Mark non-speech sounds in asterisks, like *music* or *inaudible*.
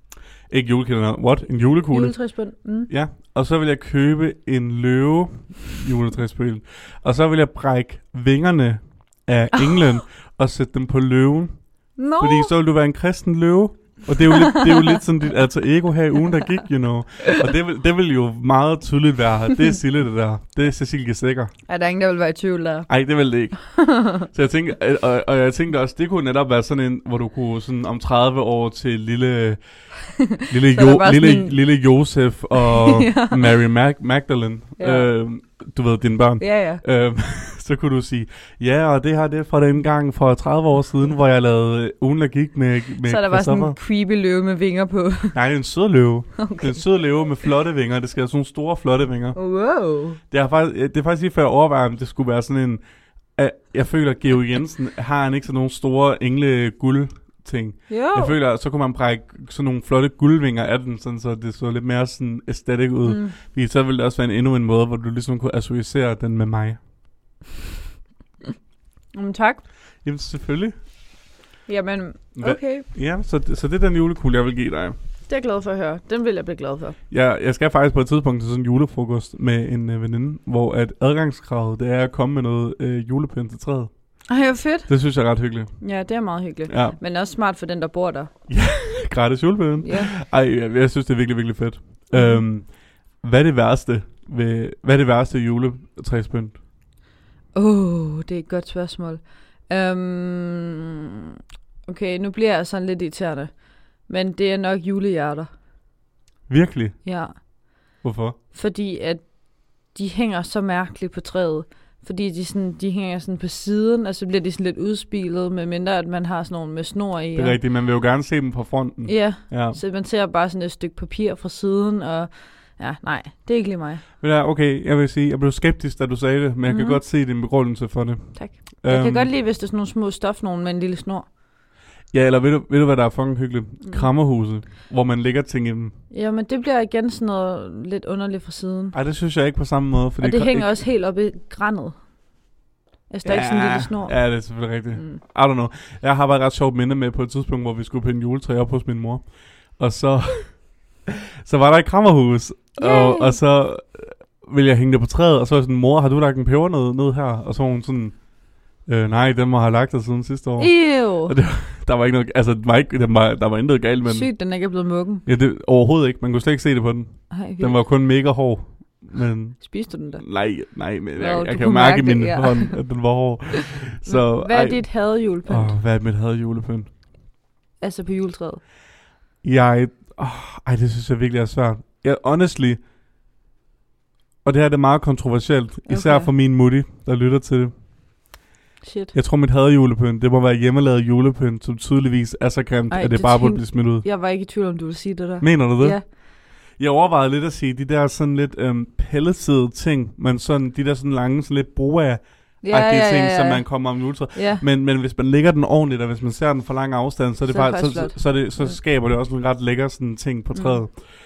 Ikke julekalender, what? En julekugle. Juletræspynt. Mm. Ja, og så vil jeg købe en løve juletræspøl. Og så vil jeg brække vingerne af englen og sætte dem på løven. No. Fordi så vil du være en kristen løve. Og det er jo lidt, det er jo lidt sådan dit alter ego her i ugen, der gik, you know. Og det vil, det vil jo meget tydeligt være her. Det er Sille, det der. Det er Cecilie Sikker. Er der ingen, der vil være i tvivl der? Ej, det vil det ikke. Så jeg tænkte, øh, og, og jeg tænkte også, det kunne netop være sådan en, hvor du kunne sådan om 30 år til lille, lille, *laughs* Så er der jo, bare lille, sådan en- lille Josef *laughs* og Mary Mag- Magdalene, Ja. øh, du ved, dine børn. Ja, ja. Øh, *laughs* så kunne du sige, ja, og det her det er fra den gang for 30 år siden, hvor jeg lavede ugen, der gik med, med så er der bare sådan en creepy løve med vinger på. Nej, det er en sød løve. Det er *laughs* Okay. en sød løve med flotte vinger. Det skal have sådan nogle store, flotte vinger. *laughs* Wow. Det er faktisk, det er faktisk lige før jeg overvejer, om det skulle være sådan en... at Jeg føler, at Geo Jensen har han ikke sådan nogle store engle guld ting. Jo. Jeg føler, at så kunne man brække sådan nogle flotte guldvinger af den, sådan, så det så lidt mere sådan æstetik ud. Mm. Mm. Fordi så ville det også være en, endnu en måde, hvor du ligesom kunne associere den med mig. Mm, tak. Jamen selvfølgelig. Jamen, Hva- okay. Ja, så, det- så det er den julekugle, jeg vil give dig. Det er jeg glad for at høre. Den vil jeg blive glad for. Jeg, jeg skal faktisk på et tidspunkt til sådan en julefrokost med en øh, veninde, hvor at adgangskravet det er at komme med noget øh, julepind til træet. Ej, hvor fedt. Det synes jeg er ret hyggeligt. Ja, det er meget hyggeligt. Ja, Men også smart for den, der bor der. gratis julepind. Ja. Ej, jeg, jeg synes, det er virkelig, virkelig fedt. Mhm. Øhm, hvad er det værste ved, hvad er det værste juletræspynt? Åh, oh, det er et godt spørgsmål. Um, okay, nu bliver jeg sådan lidt irriterende. Men det er nok julehjerter. Virkelig? Ja. Hvorfor? fordi at de hænger så mærkeligt på træet. Fordi de, sådan, de hænger sådan på siden, og så bliver de sådan lidt udspilet, medmindre at man har sådan nogle med snor i. Det er og- rigtigt, man vil jo gerne se dem fra fronten. Ja, Ja. så man ser bare sådan et stykke papir fra siden, og ja, nej, det er ikke lige mig. Men ja, okay, jeg vil sige, jeg blev skeptisk, da du sagde det, men jeg kan Mhm. godt se din begrundelse for det. Tak. Jeg Øhm. kan godt lide, hvis det er sådan nogle små stofnogen med en lille snor. Ja, eller ved du, ved du hvad der er fucking hyggeligt? Mm. Krammerhuse, hvor man lægger ting i dem. Ja, men det bliver igen sådan noget lidt underligt fra siden. Ej, det synes jeg ikke på samme måde. Fordi og det kra- hænger også helt oppe i granet. Altså, der er ikke sådan en lille snor. Ja, det er selvfølgelig rigtigt. Mm. I don't know. Jeg har bare et ret sjovt minde med på et tidspunkt, hvor vi skulle pinde juletræ op hos min mor. Og så, *laughs* så var der et krammerhus, og, Yay! og så ville jeg hænge det på træet, og så var jeg sådan, mor, har du lagt en pebernød ned her? Og så var hun sådan, øh, nej, den må have lagt der siden sidste år. Ew, Og det- Der var ikke noget, altså, den var ikke, den var, der var intet galt med den. sygt, den ikke er blevet muggen. Ja, det, overhovedet ikke. Man kunne slet ikke se det på den. Ej, Den var kun mega hård. Men Spiste du den der? nej, nej, men Nå, jeg, du jeg kan kunne mærke i mærke det, min ja. hånd, at den var *laughs* hård. Så, Hvad ej. er dit hadjulepynt? Åh, hvad er mit havde julepynt? Altså på juletræet. Jeg... Oh, ej, det synes jeg virkelig er svært. Jeg, honestly... Og det her det er meget kontroversielt. Især Okay. for min mutti, der lytter til det. Shit. Jeg tror, mit hadjulepynt, det må være hjemmelavet julepynt, som tydeligvis er så grimt, Ej, at det det bare burde tænk- blive smidt ud. Jeg var ikke i tvivl om, du ville sige det der. Mener du det? Ja. Jeg overvejede lidt at sige, de der sådan lidt øhm, pelletede ting, men sådan, de der sådan lange, sådan lidt broa Ja, ja, ja, ting, ja, som ja. man kommer om juletræet. ja. Men, men hvis man lægger den ordentligt, og hvis man ser den for lang afstand, så, er det Så er det bare, så, faktisk så, flot. så, er det, så Ja. skaber det også nogle ret lækker sådan, ting på Mm. træet. Mm.